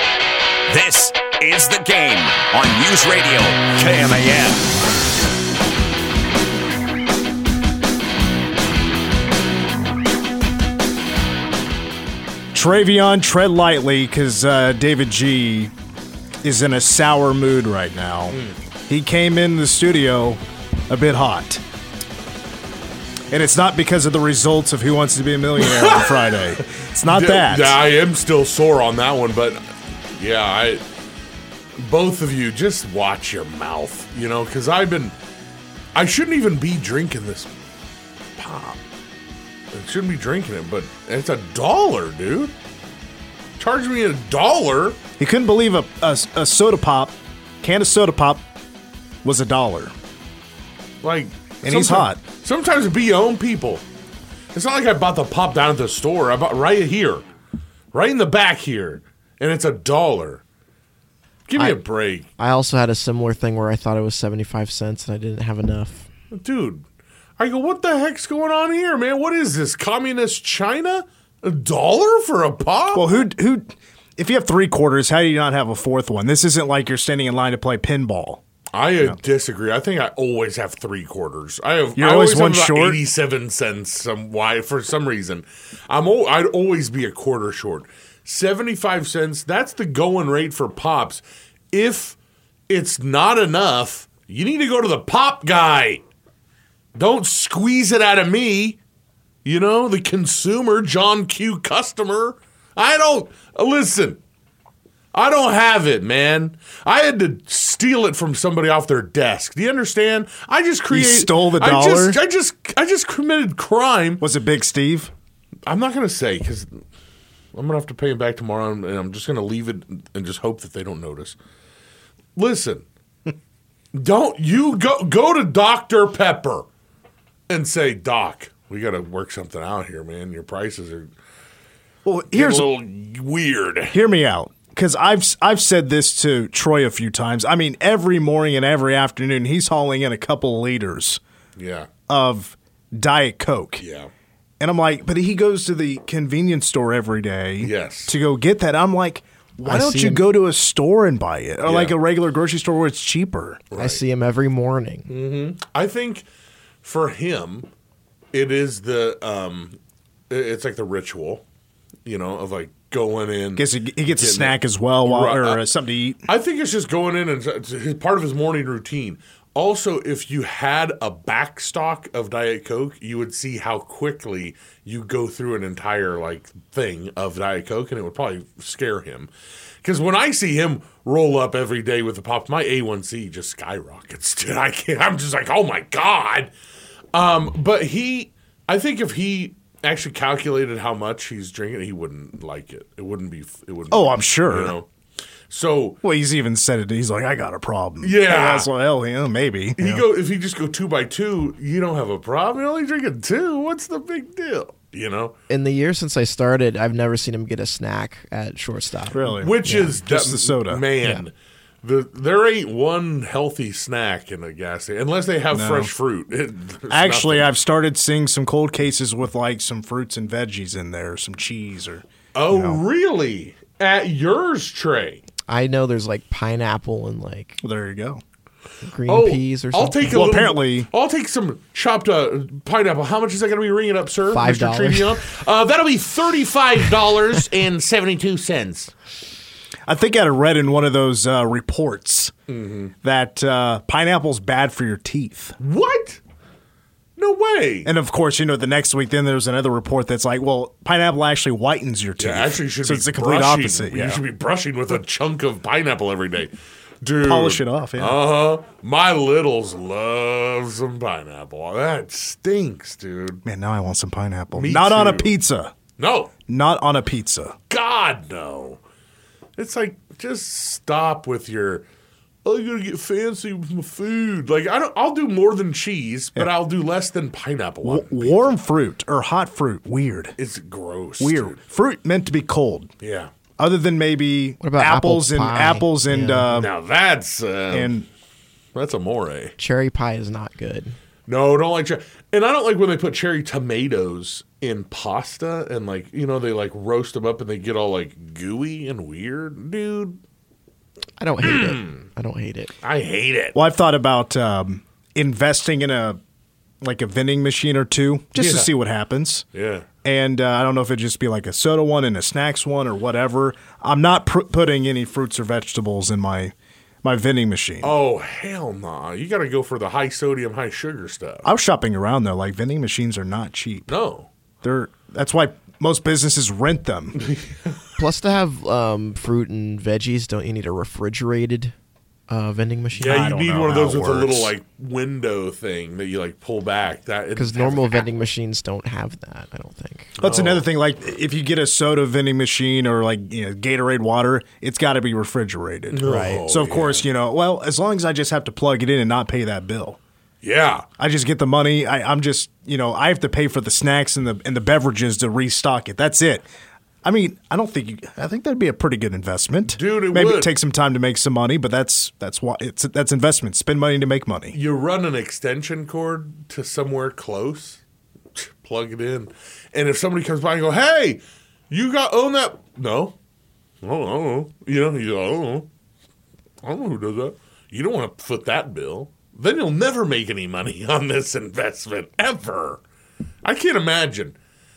This is the game on News Radio KMAN. Travion, tread lightly because uh, David G is in a sour mood right now. He came in the studio a bit hot. And it's not because of the results of Who Wants to Be a Millionaire on Friday. It's not that. Yeah, I am still sore on that one, but yeah, I. Both of you, just watch your mouth, you know, because I've been. I shouldn't even be drinking this pop. I shouldn't be drinking it, but it's a dollar, dude. Charge me a dollar. He couldn't believe a, a, a soda pop, can of soda pop, was a dollar. Like, And he's hot. Sometimes be your own people. It's not like I bought the pop down at the store. I bought right here, right in the back here, and it's a dollar. Give me I- a break, I also had a similar thing where I thought it was 75 cents and I didn't have enough. dude. I go, what the heck's going on here, man? What is this? Communist China? A dollar for a pop? Well, who who? If you have three quarters, how do you not have a fourth one? This isn't like you're standing in line to play pinball. I disagree. I think I always have three quarters. I have. You're I always have one short? Eighty-seven cents. Some why for some reason, I'm. al- I'd always be a quarter short. Seventy-five cents. That's the going rate for pops. If it's not enough, you need to go to the pop guy. Don't squeeze it out of me. You know the consumer, John Q. Customer. I don't listen. I don't have it, man. I had to steal it from somebody off their desk. Do you understand? I just created. stole the I dollar? just, I just, I just committed crime. Was it Big Steve? I'm not gonna say because I'm gonna have to pay him back tomorrow, and I'm just gonna leave it and just hope that they don't notice. Listen, don't you go go to Doctor Pepper and say, Doc, we got to work something out here, man. Your prices are Well, here's a little weird. hear me out because I've I've said this to Troy a few times. I mean, every morning and every afternoon, he's hauling in a couple liters Yeah, of Diet Coke, yeah. and I'm like, but he goes to the convenience store every day, Yes. to go get that. I'm like, why I don't you him- go to a store and buy it, or like a regular grocery store where it's cheaper? I see him every morning. I think for him, it is the um, it's like the ritual, you know, of like going in. Guess he, he gets a snack it. as well, while, Right. or uh, something to eat. I think it's just going in and it's his- part of his morning routine. Also, if you had a back stock of Diet Coke, you would see how quickly you go through an entire like thing of Diet Coke, and it would probably scare him. Because when I see him roll up every day with the pop, my A1C just skyrockets. Dude, I can't. I'm just like, oh my god. Um, but he, I think if he actually calculated how much he's drinking, he wouldn't like it. It wouldn't be. It wouldn't. Oh, be- I'm sure. You know. So Well, he's even said it. He's like, I got a problem. Yeah. that's well, hell, yeah, maybe. You Yeah. go if you just go two by two, you don't have a problem. You're only drinking two. What's the big deal? You know, In the year since I started, I've never seen him get a snack at shortstop. Really? which is just that- the soda. Man, the there ain't one healthy snack in a gas station unless they have No. fresh fruit. It- Actually, nothing. I've started seeing some cold cases with like some fruits and veggies in there, some cheese or. oh you know. really at yours Trey. I know there's like pineapple and like Well, there you go. green Oh, peas or I'll something. take a Well, little, apparently- I'll take some chopped uh, pineapple. How much is that going to be ringing up, sir? Five dollars. Uh, that'll be thirty five dollars and seventy two cents. I think I read in one of those uh, reports Mm-hmm. that uh, pineapple's bad for your teeth. What? No way. And of course, you know, the next week, then there's another report that's like, well, pineapple actually whitens your teeth. Yeah, actually, should so be it's the complete brushing. opposite. You should be brushing with a chunk of pineapple every day, dude. Polish it off, yeah. Uh huh. My littles love some pineapple. That stinks, dude. Man, now I want some pineapple. Me Not on a pizza. No, Not on a pizza. God, no. It's like just stop with your. Oh, you gotta get fancy with my food. Like I don't. I'll do more than cheese, but I'll do less than pineapple. on W- pizza. warm fruit or hot fruit, weird. It's gross. Weird. dude. Fruit meant to be cold. Yeah. Other than maybe What about apples apple and pie? apples and Yeah. uh, Now that's uh, and that's amore. Cherry pie is not good. No, don't like cherry. And I don't like when they put cherry tomatoes in pasta and like you know they like roast them up and they get all like gooey and weird, dude. I don't hate it. I don't hate it. I hate it. Well, I've thought about um, investing in a like a vending machine or two just to Yeah. see what happens. Yeah. And uh, I don't know if it'd just be like a soda one and a snacks one or whatever. I'm not pr- putting any fruits or vegetables in my my vending machine. Oh hell nah! You got to go for the high sodium, high sugar stuff. I was shopping around though. Like vending machines are not cheap. No. They're that's why most businesses rent them. Plus, to have um, fruit and veggies, don't you need a refrigerated uh, vending machine? Yeah, I you don't need know one of those it with a little like window thing that you like pull back. That Because normal vending machines don't have that. I don't think. That's another thing. Like if you get a soda vending machine or like you know Gatorade water, it's got to be refrigerated. Right. So of course you know. Well, as long as I just have to plug it in and not pay that bill. Yeah. I just get the money. I, I'm just, you know, I have to pay for the snacks and the and the beverages to restock it. That's it. I mean, I don't think you, I think that'd be a pretty good investment, Dude, it Maybe would. take some time to make some money, but that's that's why it's that's investment. Spend money to make money. You run an extension cord to somewhere close, plug it in, and if somebody comes by and go, "Hey, you got own that?" No, oh, I don't know. You know, you go, I don't know. I don't know who does that. You don't want to foot that bill. Then you'll never make any money on this investment ever. I can't imagine.